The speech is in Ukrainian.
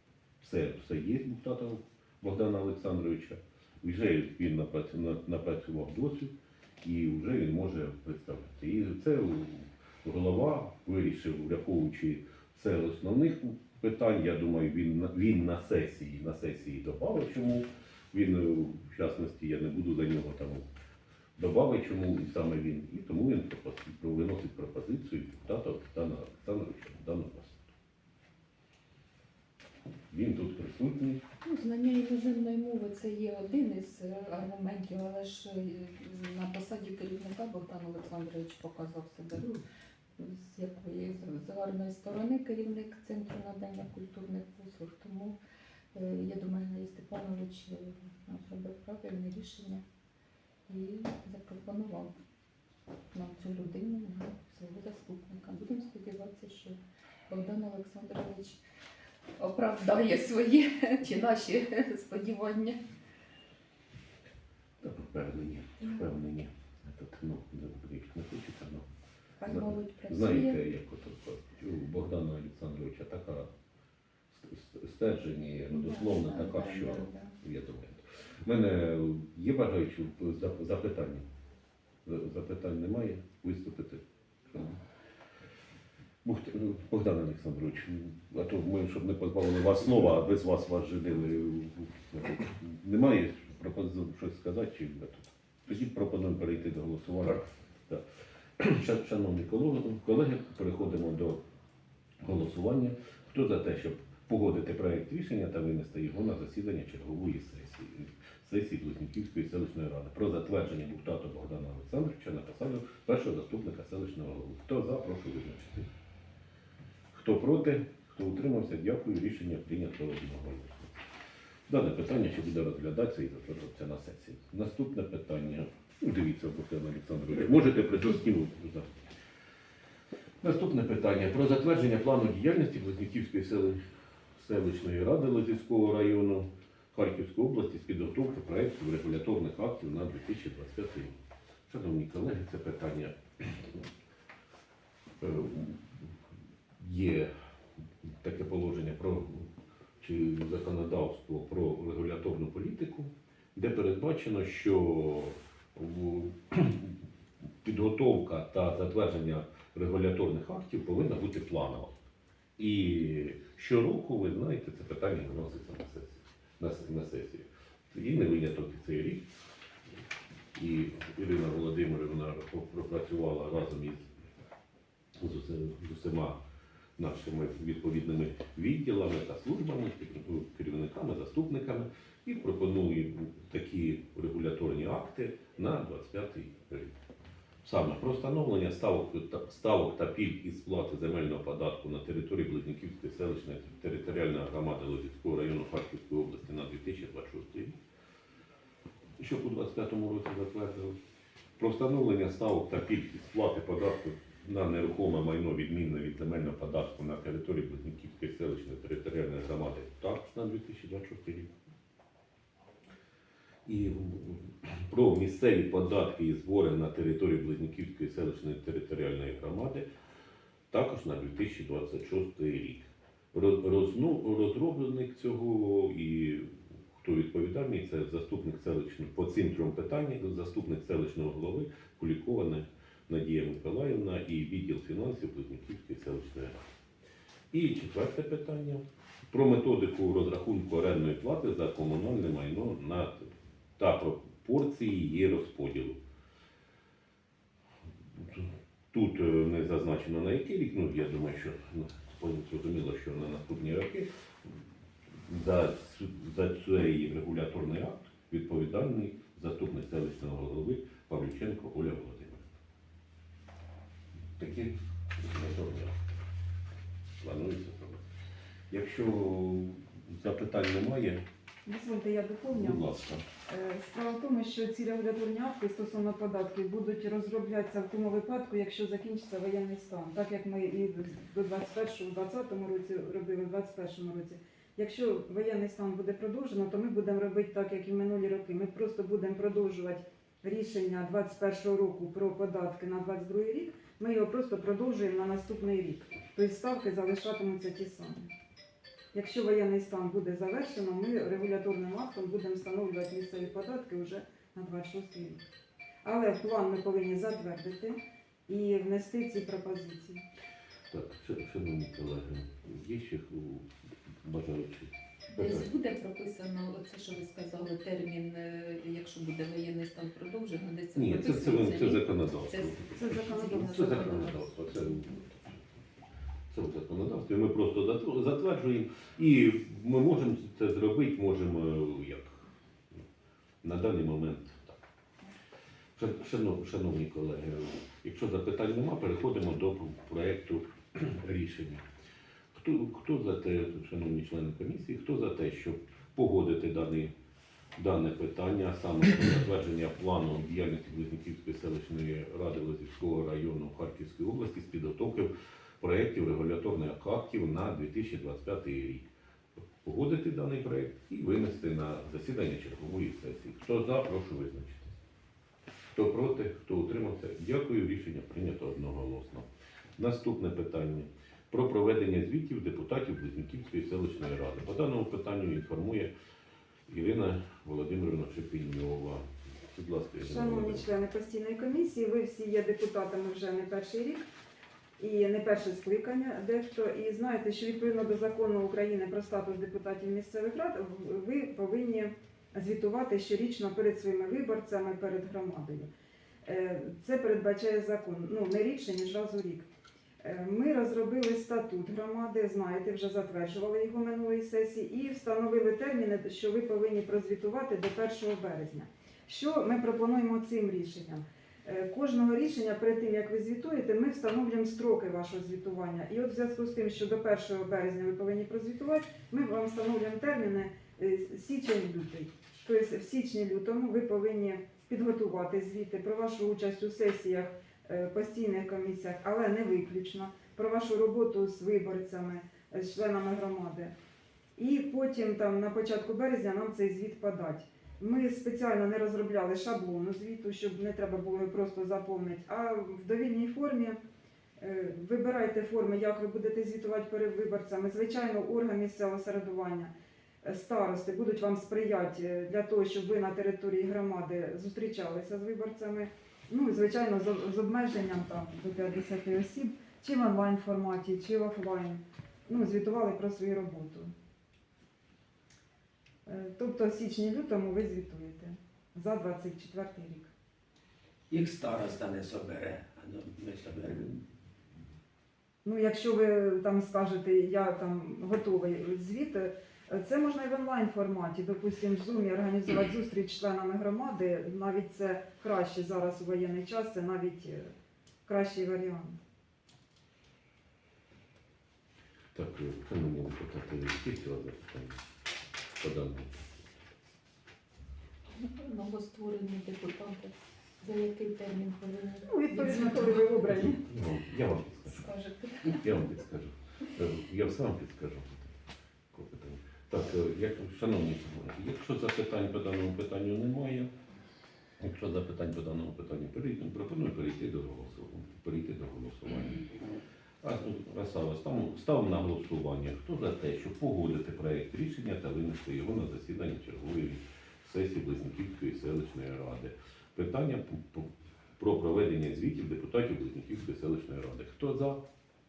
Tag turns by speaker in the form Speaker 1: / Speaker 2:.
Speaker 1: все, все є Бухтатого Богдана Олександровича. Вже він напрацював досвід і вже він може представляти. І це голова вирішив, враховуючи це основних питань. Я думаю, він, він на сесії, на сесії додав, чому він, в частності, я не буду за нього там додав, чому і саме він. І тому він виносить пропозицію депутата Богдана Олександровича на дану посаду. Він тут присутній.
Speaker 2: Ну, знання іноземної мови це є один із е, аргументів, але ж е, на посаді керівника Богдан Олександрович показав себе ну, з якої з- гарної сторони керівник центру надання культурних послуг. Тому е, я думаю, Геннадій Степанович зробив правильне рішення і запропонував нам цю людину свого заступника. Будемо сподіватися, що Богдан Олександрович оправдає свої чи наші сподівання.
Speaker 1: Та впевнені, впевнені. Тут, ну, не, хочеться, ну.
Speaker 2: Хай молодь працює.
Speaker 1: Знаєте, як от, у Богдана Олександровича така ст- ст- стержені, родословна
Speaker 2: Да,
Speaker 1: така, що я думаю. У мене є бажаючі зап- запитання? Запитань немає? Виступити? Богдан Олександрович, а то ми, щоб не позбавили вас слова, а без вас вас жидили. Немає пропозиції щось сказати? Чи тут? Тоді пропоную перейти до голосування. Так. Ша- Шановні колеги, колеги, переходимо до голосування. Хто за те, щоб погодити проект рішення та винести його на засідання чергової сесії? Сесії Близнюківської селищної ради про затвердження Буктату Богдана Олександровича на посаду першого заступника селищного голови. Хто за, прошу визначити. Хто проти, хто утримався, дякую. Рішення прийнято одноголосно. Дане питання ще буде розглядатися і затверджуватися на сесії. Наступне питання. Ну, Дивіться, Богдан Олександрович, можете присутнім. Наступне питання про затвердження плану діяльності Близнюківської селищної ради Лозівського району Харківської області з підготовки проєктів регуляторних актів на 2025 рік. Шановні колеги, це питання е, є таке положення про чи законодавство про регуляторну політику, де передбачено, що підготовка та затвердження регуляторних актів повинна бути планова. І щороку, ви знаєте, це питання виноситься на сесію. На, на сесію. І не виняток цей рік. І Ірина Володимирівна пропрацювала разом із з усіма нашими відповідними відділами та службами, керівниками, заступниками і пропонує такі регуляторні акти на 25 рік. Саме про встановлення ставок та, ставок та пільг із сплати земельного податку на території Близнюківської селищної територіальної громади Лозівського району Харківської області на 2026 рік, що у 2025 році затвердили. Про встановлення ставок та пільг із сплати податку на нерухоме майно відмінне від земельного податку на території Близнюківської селищної територіальної громади також на 2026 рік. І про місцеві податки і збори на території Близнюківської селищної територіальної громади також на 2026 рік. Розробленик цього і хто відповідальний, це заступник селищного по цим трьом питанням, заступник селищного голови Кулікова Надія Миколаївна і відділ фінансів Близнюківської селищної ради. І четверте питання про методику розрахунку орендної плати за комунальне майно на та пропорції її розподілу. Тут е, не зазначено на який рік, ну я думаю, що ну, зрозуміло, що на наступні роки за, за цей регуляторний акт відповідальний заступник селищного голови Павлюченко Оля Володимирівна. Такі регуляторні акти планується зробити. Якщо запитань немає,
Speaker 3: Дозвольте, я доповню.
Speaker 1: будь ласка.
Speaker 3: Е, Справа в тому, що ці регуляторні акти стосовно податків будуть розроблятися в тому випадку, якщо закінчиться воєнний стан, так як ми і до 21-го, 20-му році робили, в 21-му році. Якщо воєнний стан буде продовжено, то ми будемо робити так, як і в минулі роки. Ми просто будемо продовжувати рішення 21-го року про податки на 22 рік. Ми його просто продовжуємо на наступний рік. Тобто ставки залишатимуться ті самі. Якщо воєнний стан буде завершено, ми регуляторним актом будемо встановлювати місцеві податки вже на 26 рік. Але план ми повинні затвердити і внести ці пропозиції.
Speaker 1: Так, шановні колеги, є ще бажаючі?
Speaker 2: Десь буде прописано оце, що ви сказали, термін, е, якщо буде воєнний стан продовжено, десь
Speaker 1: Ні, це, це, це,
Speaker 2: ні?
Speaker 1: законодавство.
Speaker 2: Це-
Speaker 3: Це законодавство.
Speaker 1: Це законодавство. Це, це в законодавстві. Ми просто затверджуємо і ми можемо це зробити, можемо е, як на даний момент. Шановні колеги, якщо запитань нема, переходимо до проєкту рішення. Хто, хто за те, шановні члени комісії, хто за те, щоб погодити даний, дане питання, саме затвердження плану діяльності Близнюківської селищної ради Лозівського району Харківської області з підготовки проєктів регуляторних актів на 2025 рік. Погодити даний проєкт і винести на засідання чергової сесії. Хто за, прошу визначитись. Хто проти, хто утримався, дякую. Рішення прийнято одноголосно. Наступне питання про проведення звітів депутатів Близнюківської селищної ради. По даному питанню інформує Ірина Володимирівна Шепіньова. Будь ласка, Ірина
Speaker 3: Шановні члени постійної комісії, ви всі є депутатами вже не перший рік. І не перше скликання дехто. І знаєте, що відповідно до закону України про статус депутатів місцевих рад ви повинні звітувати щорічно перед своїми виборцями, перед громадою. Е, Це передбачає закон. Ну не рідше ніж раз у рік. Е, Ми розробили статут громади, знаєте, вже затверджували його минулої сесії і встановили терміни, що ви повинні прозвітувати до 1 березня. Що ми пропонуємо цим рішенням? Е, Кожного рішення перед тим, як ви звітуєте, ми встановлюємо строки вашого звітування. І от в зв'язку з тим, що до 1 березня ви повинні прозвітувати, ми вам встановлюємо терміни е, січень-лютий. Тобто в січні-лютому ви повинні підготувати звіти про вашу участь у сесіях, е, постійних комісіях, але не виключно, про вашу роботу з виборцями, з членами громади. І потім там на початку березня нам цей звіт подати. Ми спеціально не розробляли шаблону звіту, щоб не треба було просто заповнити, а в довільній формі е, вибирайте форми, як ви будете звітувати перед виборцями. Звичайно, орган місцевого самоврядування, е, старости будуть вам сприяти е, для того, щоб ви на території громади зустрічалися з виборцями. Ну, і, звичайно, з обмеженням там до 50 осіб, чи в онлайн форматі, чи в офлайн. Ну, звітували про свою роботу. Е, Тобто в січні-лютому ви звітуєте за 24 рік.
Speaker 4: Їх староста не собере, а ну, ми соберемо.
Speaker 3: Ну, якщо ви там скажете, я там готовий звіт, е, це можна і в онлайн форматі, допустимо, в Zoom організувати зустріч з членами громади. Навіть це краще зараз у воєнний час, це навіть е, кращий варіант.
Speaker 1: Так, шановні депутати, які ще у вас запитання по даному?
Speaker 2: Новостворені депутати. За який термін повинні
Speaker 3: Ну, відповідно, коли ви обрані.
Speaker 1: Ну, я вам підскажу.
Speaker 2: скажете?
Speaker 1: Я вам підскажу. Е, Я все вам підскажу. Таке питання. Так, е, як, шановні, якщо запитань по даному питанню немає, якщо запитань по даному питанню перейдемо, пропоную перейти до голосування. Перейти до голосування. Ставимо, на голосування. Хто за те, щоб погодити проект рішення та винести його на засідання чергової сесії Близнюківської селищної ради. Питання про проведення звітів депутатів Близнюківської селищної ради. Хто за?